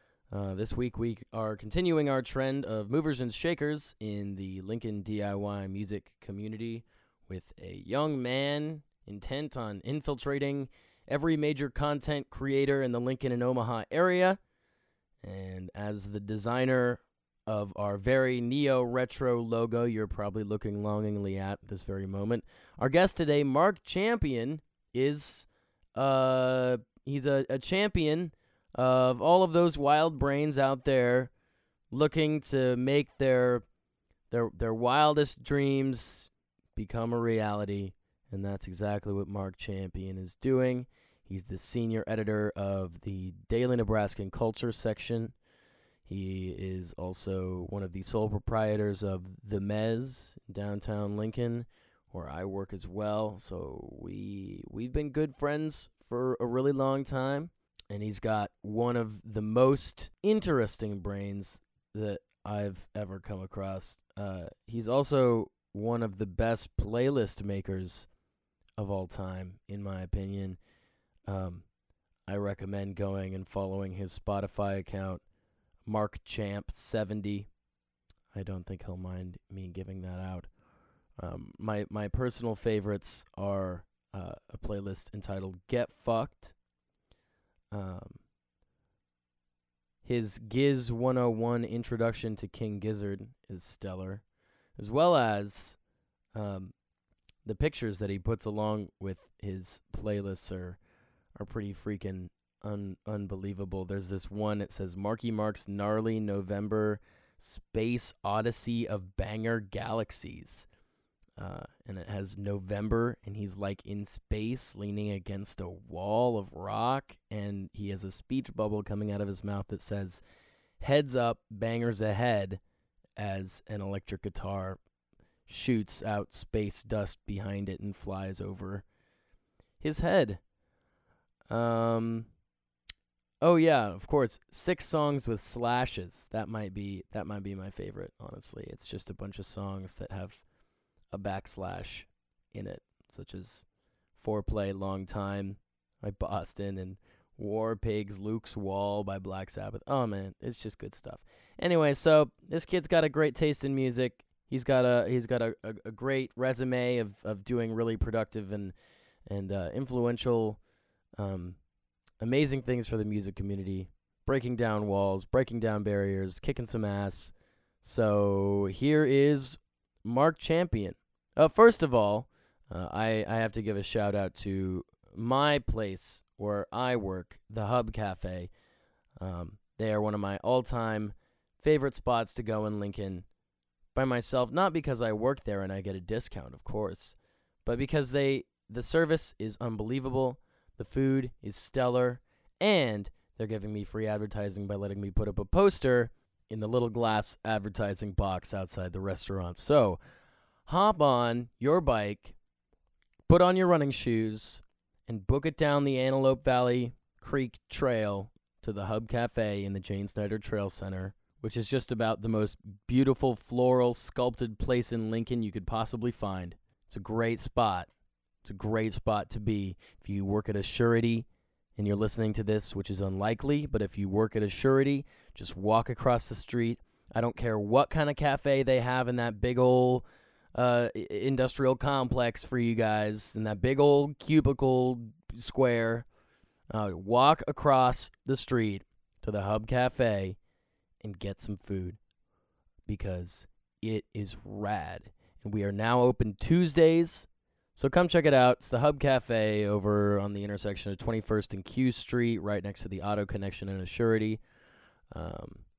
Uh, this week, we are continuing our trend of movers and shakers in the Lincoln DIY music community with a young man intent on infiltrating every major content creator in the Lincoln and Omaha area. And as the designer of our very neo retro logo, you're probably looking longingly at this very moment. Our guest today, Mark Champion, is uh he's a, a champion of all of those wild brains out there looking to make their their their wildest dreams become a reality. And that's exactly what Mark Champion is doing. He's the senior editor of the Daily Nebraskan Culture section. He is also one of the sole proprietors of The Mez, downtown Lincoln, where I work as well. So we we've been good friends for a really long time. And he's got one of the most interesting brains that I've ever come across. Uh, he's also one of the best playlist makers of all time, in my opinion. Um, I recommend going and following his Spotify account, Mark Champ seventy. I don't think he'll mind me giving that out. Um, my my personal favorites are uh, a playlist entitled "Get Fucked." Um, his Giz 101 introduction to King Gizzard is stellar as well as um, the pictures that he puts along with his playlists are are pretty freaking un- unbelievable. There's this one it says Marky Mark's gnarly November space odyssey of banger galaxies. Uh, and it has November, and he's like in space, leaning against a wall of rock, and he has a speech bubble coming out of his mouth that says, "Heads up, bangers ahead," as an electric guitar shoots out space dust behind it and flies over his head. Um Oh yeah, of course. Six songs with slashes. That might be that might be my favorite, honestly. It's just a bunch of songs that have a backslash in it, such as Foreplay Long Time by Boston and War Pigs Luke's Wall by Black Sabbath. Oh man, it's just good stuff anyway, so this kid's got a great taste in music. He's got a he's got a, a, a great resume of, of doing really productive and and uh, influential, um, amazing things for the music community, breaking down walls, breaking down barriers, kicking some ass. So here is Mark Champion. Uh, first of all, uh, I I have to give a shout out to my place where I work, the Hub Cafe. Um, they are one of my all time favorite spots to go in Lincoln by myself, not because I work there and I get a discount, of course, but because they the service is unbelievable, the food is stellar, and they're giving me free advertising by letting me put up a poster in the little glass advertising box outside the restaurant. So, hop on your bike, put on your running shoes, and book it down the Antelope Valley Creek Trail to the Hub Cafe in the Jane Snyder Trail Center which is just about the most beautiful floral sculpted place in Lincoln you could possibly find. It's a great spot. It's a great spot to be if you work at a surety and you're listening to this, which is unlikely, but if you work at a surety, just walk across the street. I don't care what kind of cafe they have in that big old uh, i- industrial complex for you guys, in that big old cubicle square. Uh, walk across the street to the Hub Cafe and get some food because it is rad. And we are now open Tuesdays. So come check it out. It's the Hub Cafe over on the intersection of 21st and Q Street, right next to the Auto Connection and Assurity. Um,